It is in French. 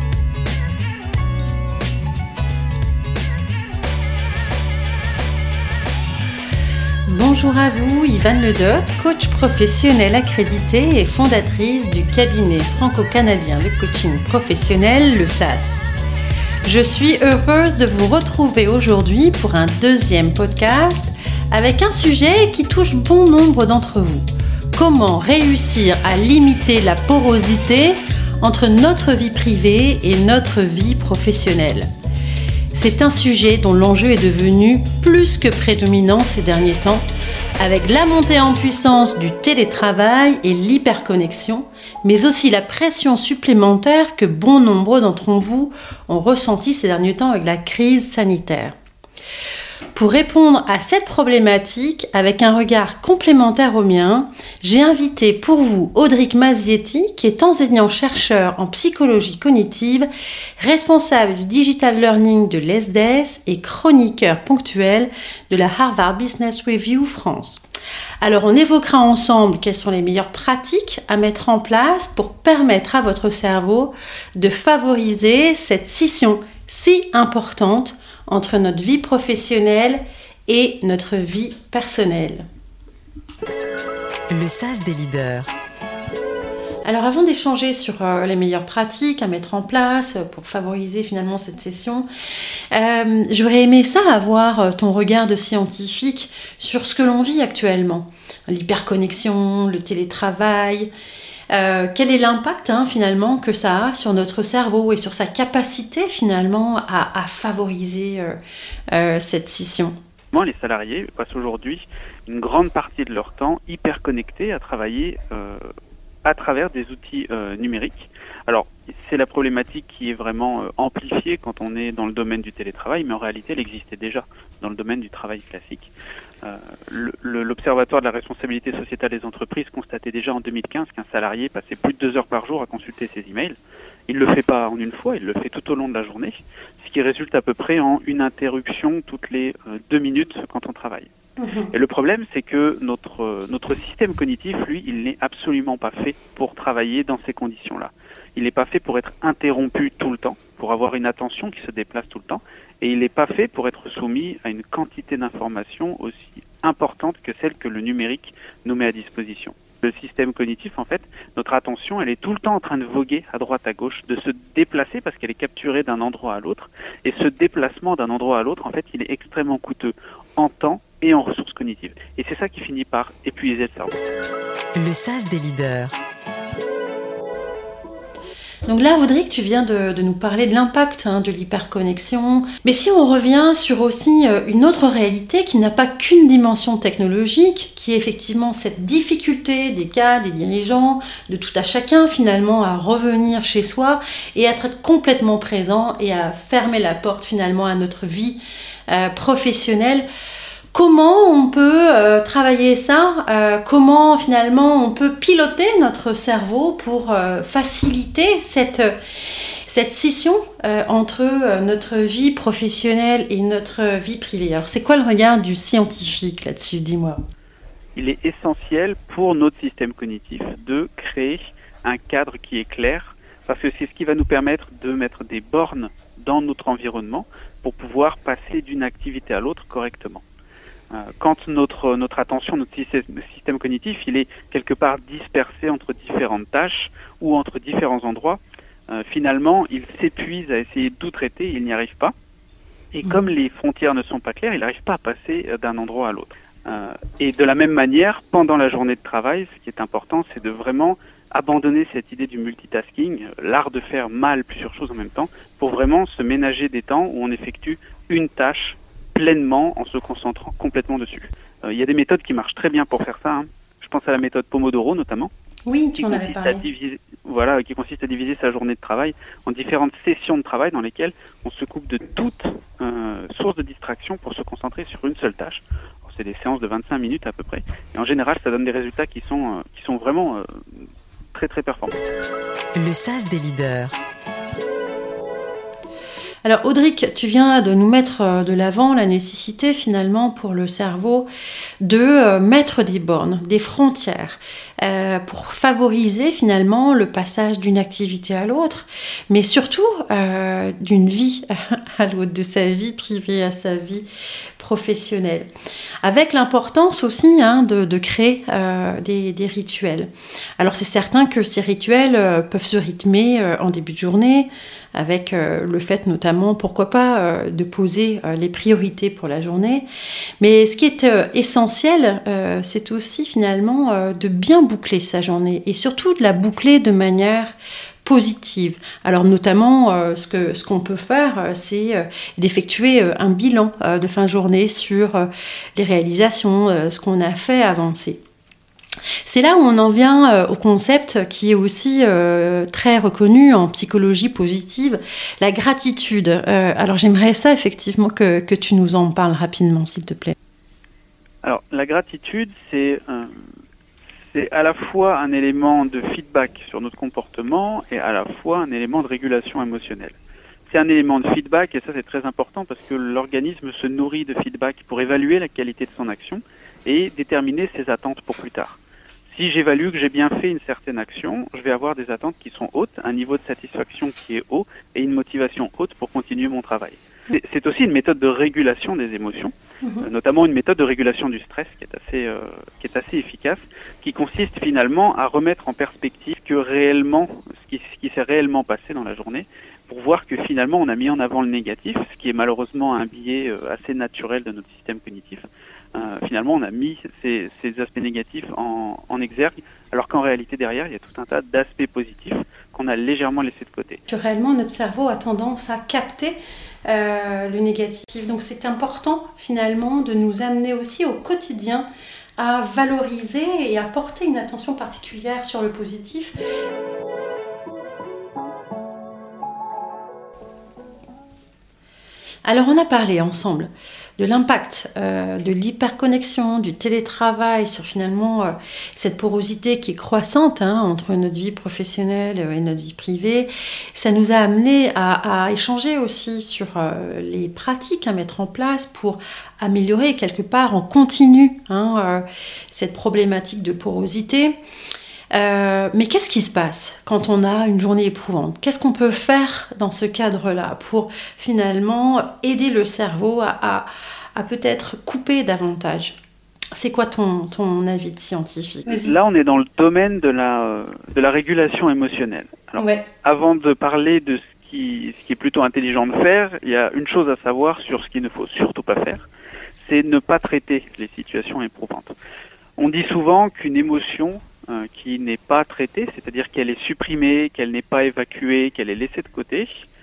Bonjour à vous, Yvan Ledoc, coach professionnel accrédité et fondatrice du cabinet franco-canadien de coaching professionnel, le SAS. Je suis heureuse de vous retrouver aujourd'hui pour un deuxième podcast avec un sujet qui touche bon nombre d'entre vous. Comment réussir à limiter la porosité entre notre vie privée et notre vie professionnelle? C'est un sujet dont l'enjeu est devenu plus que prédominant ces derniers temps, avec la montée en puissance du télétravail et l'hyperconnexion, mais aussi la pression supplémentaire que bon nombre d'entre vous ont ressenti ces derniers temps avec la crise sanitaire. Pour répondre à cette problématique avec un regard complémentaire au mien, j'ai invité pour vous Audric Mazietti, qui est enseignant-chercheur en psychologie cognitive, responsable du digital learning de l'ESDES et chroniqueur ponctuel de la Harvard Business Review France. Alors on évoquera ensemble quelles sont les meilleures pratiques à mettre en place pour permettre à votre cerveau de favoriser cette scission si importante entre notre vie professionnelle et notre vie personnelle. Le SAS des leaders. Alors avant d'échanger sur euh, les meilleures pratiques à mettre en place pour favoriser finalement cette session, euh, j'aurais aimé ça avoir euh, ton regard de scientifique sur ce que l'on vit actuellement. L'hyperconnexion, le télétravail, euh, quel est l'impact hein, finalement que ça a sur notre cerveau et sur sa capacité finalement à, favoriser euh, euh, cette scission? Les salariés passent aujourd'hui une grande partie de leur temps hyper connectés à travailler à travers des outils numériques. Alors, c'est la problématique qui est vraiment amplifiée quand on est dans le domaine du télétravail, mais en réalité, elle existait déjà dans le domaine du travail classique. Euh, L'Observatoire de la responsabilité sociétale des entreprises constatait déjà en 2015 qu'un salarié passait plus de deux heures par jour à consulter ses emails. Il ne le fait pas en une fois, il le fait tout au long de la journée, ce qui résulte à peu près en une interruption toutes les euh, deux minutes quand on travaille. Mhm. Et le problème, c'est que notre, euh, notre système cognitif, lui, il n'est absolument pas fait pour travailler dans ces conditions-là. Il n'est pas fait pour être interrompu tout le temps, pour avoir une attention qui se déplace tout le temps, et il n'est pas fait pour être soumis à une quantité d'informations aussi importante que celle que le numérique nous met à disposition. Le système cognitif, en fait, notre attention, elle est tout le temps en train de voguer à droite, à gauche, de se déplacer parce qu'elle est capturée d'un endroit à l'autre. Et ce déplacement d'un endroit à l'autre, en fait, il est extrêmement coûteux en temps et en ressources cognitives. Et c'est ça qui finit par épuiser le cerveau. Le SAS des leaders. Donc là, Audrey, tu viens de, nous parler de l'impact hein, de l'hyperconnexion. Mais si on revient sur aussi euh, une autre réalité qui n'a pas qu'une dimension technologique, qui est effectivement cette difficulté des cas, des dirigeants, de tout à chacun finalement à revenir chez soi et à être complètement présent et à fermer la porte finalement à notre vie euh, professionnelle. Comment on peut euh, travailler ça euh, Comment finalement on peut piloter notre cerveau pour euh, faciliter cette, cette scission entre notre vie professionnelle et notre vie privée Alors c'est quoi le regard du scientifique là-dessus Dis-moi? Il est essentiel pour notre système cognitif de créer un cadre qui est clair parce que c'est ce qui va nous permettre de mettre des bornes dans notre environnement pour pouvoir passer d'une activité à l'autre correctement. Euh, quand notre, notre attention, notre système cognitif, il est quelque part dispersé entre différentes tâches ou entre différents endroits, euh, finalement, il s'épuise à essayer de tout traiter, il n'y arrive pas. Et mm. comme les frontières ne sont pas claires, il n'arrive pas à passer euh, d'un endroit à l'autre. et de la même manière, pendant la journée de travail, ce qui est important, c'est de vraiment abandonner cette idée du multitasking, l'art de faire mal plusieurs choses en même temps, pour vraiment se ménager des temps où on effectue une tâche pleinement en se concentrant complètement dessus. Euh, il y a des méthodes qui marchent très bien pour faire ça. Hein. Je pense à la méthode Pomodoro notamment. Oui, tu en avais parlé. voilà, qui consiste à diviser sa journée de travail en différentes sessions de travail dans lesquelles on se coupe de toute euh, source de distraction pour se concentrer sur une seule tâche. C'est des séances de 25 minutes à peu près. Et en général, ça donne des résultats qui sont, euh, qui sont vraiment très très performants. Le SAS des leaders. Alors Audric, tu viens de nous mettre euh, de l'avant la nécessité finalement pour le cerveau de euh, mettre des bornes, des frontières, euh, pour favoriser finalement le passage d'une activité à l'autre, mais surtout d'une vie à l'autre, de sa vie privée à sa vie professionnelle. Avec l'importance aussi hein, de, créer des, des, rituels. Alors c'est certain que ces rituels peuvent se rythmer en début de journée, avec euh, le fait notamment, pourquoi pas, euh, de poser euh, les priorités pour la journée. Mais ce qui est essentiel, c'est aussi finalement de bien boucler sa journée et surtout de la boucler de manière positive. Alors notamment, ce que ce qu'on peut faire, c'est d'effectuer un bilan de fin journée sur les réalisations, ce qu'on a fait avancer. C'est là où on en vient euh, au concept qui est aussi euh, très reconnu en psychologie positive, la gratitude. Euh, alors j'aimerais ça effectivement que, tu nous en parles rapidement, s'il te plaît. Alors la gratitude, c'est c'est à la fois un élément de feedback sur notre comportement et à la fois un élément de régulation émotionnelle. C'est un élément de feedback et ça c'est très important parce que l'organisme se nourrit de feedback pour évaluer la qualité de son action et déterminer ses attentes pour plus tard. Si j'évalue que j'ai bien fait une certaine action, je vais avoir des attentes qui sont hautes, un niveau de satisfaction qui est haut et une motivation haute pour continuer mon travail. C'est aussi une méthode de régulation des émotions, mhm. euh, notamment une méthode de régulation du stress qui est assez, euh, qui est assez efficace, qui consiste finalement à remettre en perspective que réellement, ce qui, ce qui s'est réellement passé dans la journée, pour voir que finalement on a mis en avant le négatif, ce qui est malheureusement un biais euh, assez naturel de notre système cognitif. Euh, finalement, on a mis ces, aspects négatifs en, exergue, alors qu'en réalité, derrière, il y a tout un tas d'aspects positifs qu'on a légèrement laissés de côté. Naturellement, notre cerveau a tendance à capter euh, le négatif. Donc, c'est important, finalement, de nous amener aussi au quotidien à valoriser et à porter une attention particulière sur le positif. Alors on a parlé ensemble de l'impact euh, de l'hyperconnexion, du télétravail sur finalement euh, cette porosité qui est croissante hein, entre notre vie professionnelle et notre vie privée. Ça nous a amené à, échanger aussi sur euh, les pratiques à mettre en place pour améliorer quelque part en continu hein, cette problématique de porosité. Euh, mais qu'est-ce qui se passe quand on a une journée éprouvante? Qu'est-ce qu'on peut faire dans ce cadre-là pour finalement aider le cerveau à, peut-être couper davantage? C'est quoi ton, ton avis de scientifique Là, on est dans le domaine de la, de la régulation émotionnelle. Avant de parler de ce qui, ce qui est plutôt intelligent de faire, il y a une chose à savoir sur ce qu'il ne faut surtout pas faire, c'est ne pas traiter les situations éprouvantes. On dit souvent qu'une émotion, euh, qui n'est pas traitée, c'est-à-dire qu'elle est supprimée, qu'elle n'est pas évacuée, qu'elle est laissée de côté,